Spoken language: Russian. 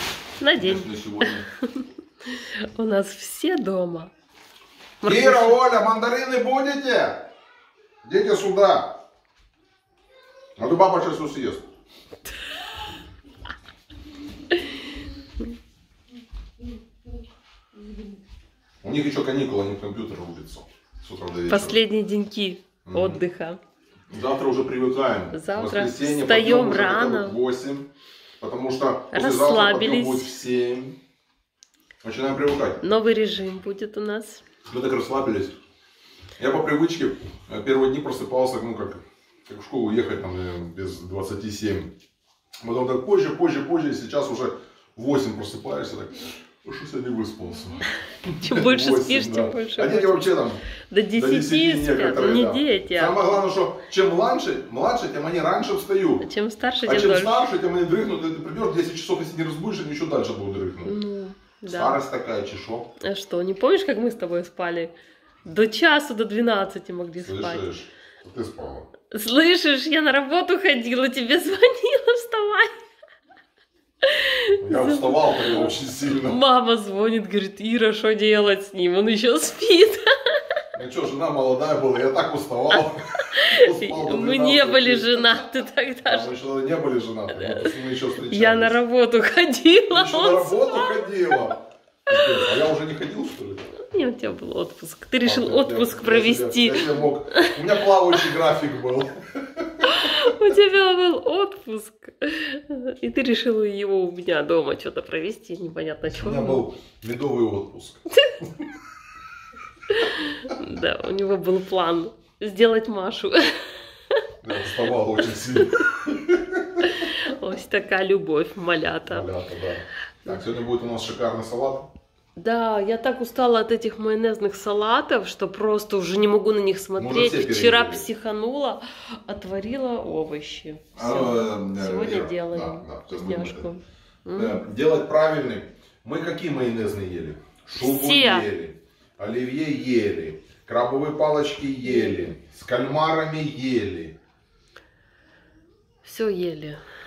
На день. На сегодня. У нас все дома. Кира, Оля, мандарины будете? Идите сюда. А то папа сейчас все съест. У них еще каникулы, они в компьютер рубятся с утра до вечера. Последние деньки Мгм. отдыха. Завтра уже привыкаем. Завтра Воскресенье встаем рано. в 8, потому что Расслабились. будет в 7. Начинаем привыкать. Новый режим будет у нас. Мы так расслабились. Я по привычке э, первые дни просыпался, ну как, как в школу ехать там э, без 27. Потом так позже, позже, позже, сейчас уже в 8 просыпаешься, так, «Ну, что сегодня выспался. Чем больше 8, спишь, да. тем больше. А дети вообще там До до 10 10 спят, ну не да. дети, а Самое главное, что чем младше, младше, тем они раньше встают. чем старше, А тем чем дольше. старше, тем они дрыхнут, ты придешь 10 часов, если не разбудишь, они еще дальше будут дрыхнуть. Ну, да. Старость такая, чешо. А что, не помнишь, как мы с тобой спали? До часу, до 12 могли спать. Слышишь? Ты спала. Слышишь, я на работу ходила, тебе звонила, вставай. Я уставал тогда очень сильно. Мама звонит, говорит, Ира, что делать с ним? Он еще спит. Ну что, жена молодая была, я так уставал. Мы не 12 были женаты тогда мы еще не были женаты, мы еще встречались. Я на работу ходила. еще на работу ходила. А я уже не ходил, что ли? Нет, у тебя был отпуск. Ты решил отпуск провести. У меня плавающий график был. У тебя был отпуск. И ты решил его у меня дома что-то провести. Непонятно, У чего. меня был медовый отпуск. Да, у него был план сделать Машу. Уставал очень сильно. Ось такая любовь, малята. Малята, да. Так, сегодня будет у нас шикарный салат. Да, я так устала от этих майонезных салатов, что просто уже не могу на них смотреть. Вчера психанула, отварила овощи. А, э, Сегодня Ира, делаем да, да, вкусняшку. Э, Делать правильный. Мы какие майонезные ели? Шубу Все. ели. Оливье ели. Крабовые палочки ели. С кальмарами ели. Все ели.